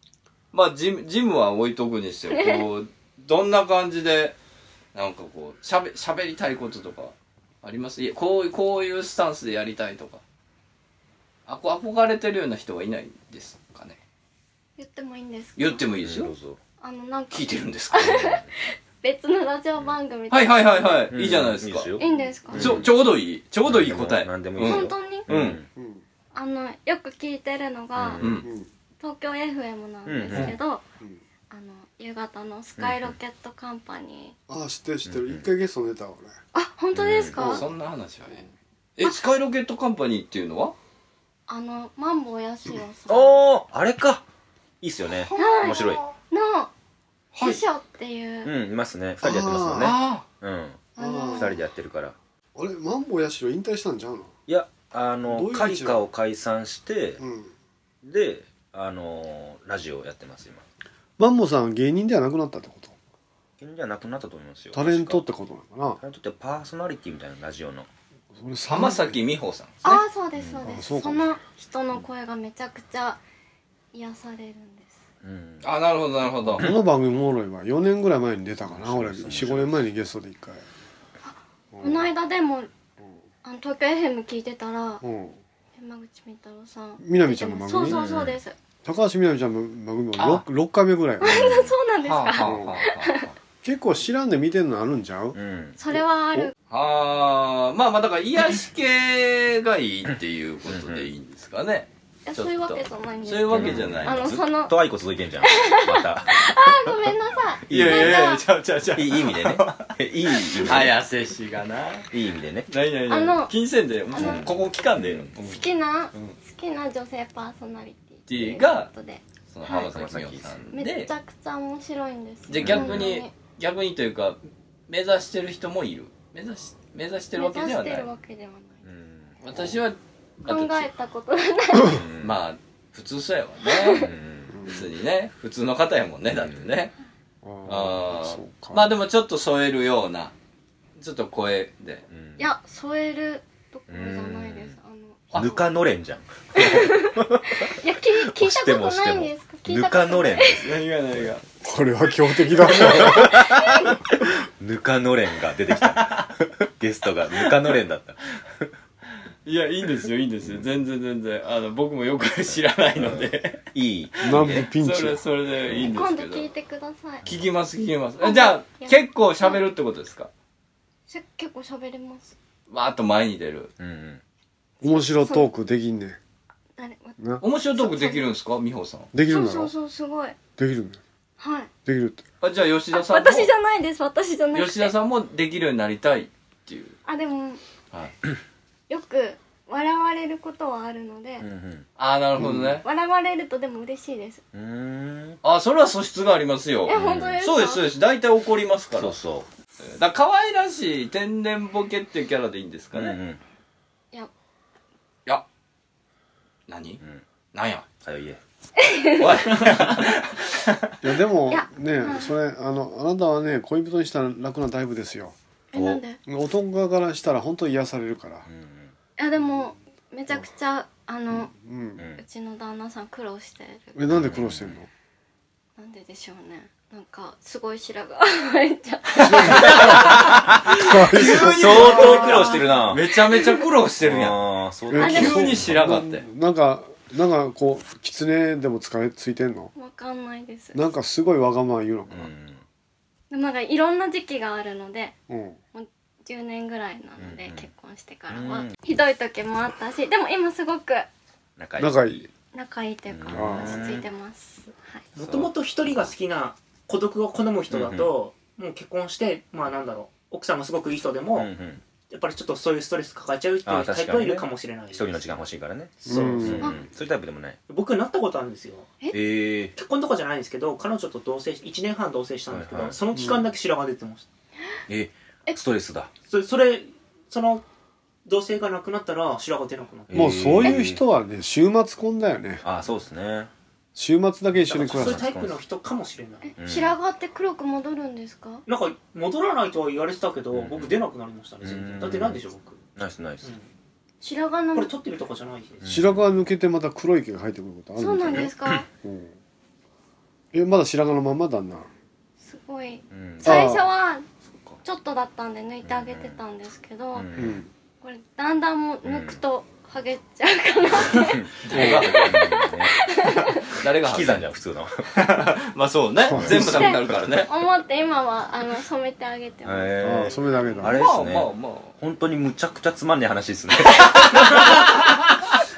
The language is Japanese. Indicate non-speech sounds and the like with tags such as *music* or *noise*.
まあジムジムは置いとくにして *laughs* もこうどんな感じでなんかこうしゃべしゃべりたいこととかありますいやこうこういうスタンスでやりたいとかあこ憧れてるような人はいないですかね言ってもいいんですか言ってもいいですよ、どうぞあのなんか聞いてるんですか別のラジオ番組とかはいはいはいはい、うんいいじゃないですかいいですよいいんですか、うんちょちょうどいいちょうどいい答え何でもいいですうよん本当にうんうんあのよく聞いてるのが、ううんんうん東京 FM なんですけど、うんあの夕方のスカイロケットカンパニあ知ってる知ってるうん一回ゲスト出たわねー、あ本当ですか、そんな話はねえスカイロケットカンパニーっていうのはあのマンボウやしおさんのおーあれかいいっすよねはい面白い秘書っていう、うんいますね二人でやってますもんねあうんあの二人でやってるからあれマンボウやしろ引退したんちゃうのいやあどうのいうカリ一覧カを解散してうんであのラジオやってます今マンボウさんは芸人ではなくなったってこと芸人じゃなくなったと思いますよタレントってことなのかタレントってパーソナリティみたいなラジオのな俺さ浜崎美穂さんですねああそうですそうであすそそうかの人の声がめちゃくちゃ癒されるんですうんあなるほどなるほどこの番組おもろいわ4年ぐらい前に出たかな俺そうそう45年前にゲストで1回この間でもあの東京 FM 聞いてたらうん山口み太郎さん南ちゃんの番組そうそうそうです、高橋みなみちゃんの番組あは 6, 六回目ぐらいよ *laughs* そうなんですか、はあ、はあは結構知らんで見てんのあるんちゃううんそれはあるあはあ、はあ、まあまあだから癒し系がいいっていうことでいいんですかねいやちょっとそういうわけじゃないんですそういうわけじゃない、あのずそのっと愛子続いてんじゃんまたごめんなさいいやいやいなやんかちゃうちゃうちゃういいいい意味でねいい意味であねやせしがないい意味でねないないないあの金銭でのここ期間で、好きな、ん好きな女性パーソナリティっていうがことでその浜崎美穂さんめでちゃくちゃ面白いんですよじゃあ逆に逆にというか目指してる人もいる目指し目指してる本わけ当にでは目な指しているわけではなうん私はい考えたことがないうんまあ普通そうやわうねん別にね普通の方やもんねだってねあーーそうかまあでもちょっと添えるようなちょっと声でうんいや添えるところじゃないですあのぬかのれんじゃんいや聞聞いしたてこもとしてないんもですか聞いぬたかこのとなれいんです何が何がこれは強敵だなぬかのれんが出てきたゲストがぬかのれんだった *laughs* いやいいんですよいいんですよ全然全然あの僕もよく知らないのでいい南部ピンチそれそれでいいんです今け度ど聞いてください聞きます聞きますえじゃあ結構喋るってことですかしゃ結構喋れますわーっと前に出る。うんうん面白トークできんねん誰な面白トークできるんですか美穂さん。できるそんうだそろうそうすごいできるんだよはいできるってあ、じゃあ吉田さんも。私じゃないです私じゃない吉田さんもできるようになりたいっていう。あでもはい。よく笑われることはあるので、うんあー、なるほどね。笑われるとでも嬉しいですうんうんあー、それは素質がありますよえ。本当ですかそうです、そうです。大体怒りますから。そうそだから可愛らしい天然ボケっていうキャラでいいんですうかうんね、ういんや何、なんやはよ言えおいいやでもいやねはいそれあのあなたはね恋人にしたら楽なタイプですよえなんでい男側からしたら本当に癒されるからうんうんやでもめちゃくちゃあの、うんううんちの旦那さん苦労してるえなんで苦労してんのなんででしょうねなんかすごい白髪生えちゃう相当苦労してるなめちゃめちゃ苦労してるやんああそうえあでも急に白髪ってななんかなんかこう狐でも使いついてんの *laughs* わかんないですなんかすごいわがまま言うのかうんなでもなんかいろんな時期があるのでうん10年ぐらいなのうで、んうん結婚してからうはんひどい時もあったしでも今すごく仲いい仲いい仲いいというかうん落ち着いてます、はい、もともと一人が好きな孤独を好む人だと、もう結婚してまあなんだろう奥さんがすごくいい人でも、うんうんやっぱりちょっとそういうストレス抱えちゃうっていあうー確タかイにねプはいるかもしれないで一す人の時間欲しいからねそううんそううんうんそういうタイプでもない僕なったことあるんですよええ結婚とかじゃないんですけど彼女と同棲し1年半同棲したんですけど、はいはいその期間だけ白髪出てましええストレスだた、そそれその同棲がなくなったら白髪出なくなったもうそういうえ人はね週末婚だよねえああそうですね週末だけ一緒だにか暮らそういらうすタイプの人かもしれないえうん白髪って黒く戻るんですかなんか戻らないとは言われてたけど、うん僕出なくなりましたね全うん然だってないでしょ僕、ナイスナイスう白髪ん、これの取ってるとかじゃないです、白髪抜けてまた黒い毛が生えてくることある、そうなんですすかうん、えまだ白髪のまんま旦那すごいうん最初はっかちょっとだったんで抜いてあげてたんですけど、ううんんこれだんだんもう抜くとハゲちゃうかな、誰が *laughs* 誰が引き算じゃん普通のまあそうねそう全部なくなるからね思って今はあの染めてあげてます、ああそれだけだあれでますあまあねまあ本当にむちゃくちゃつまんねえ *laughs* 話ですね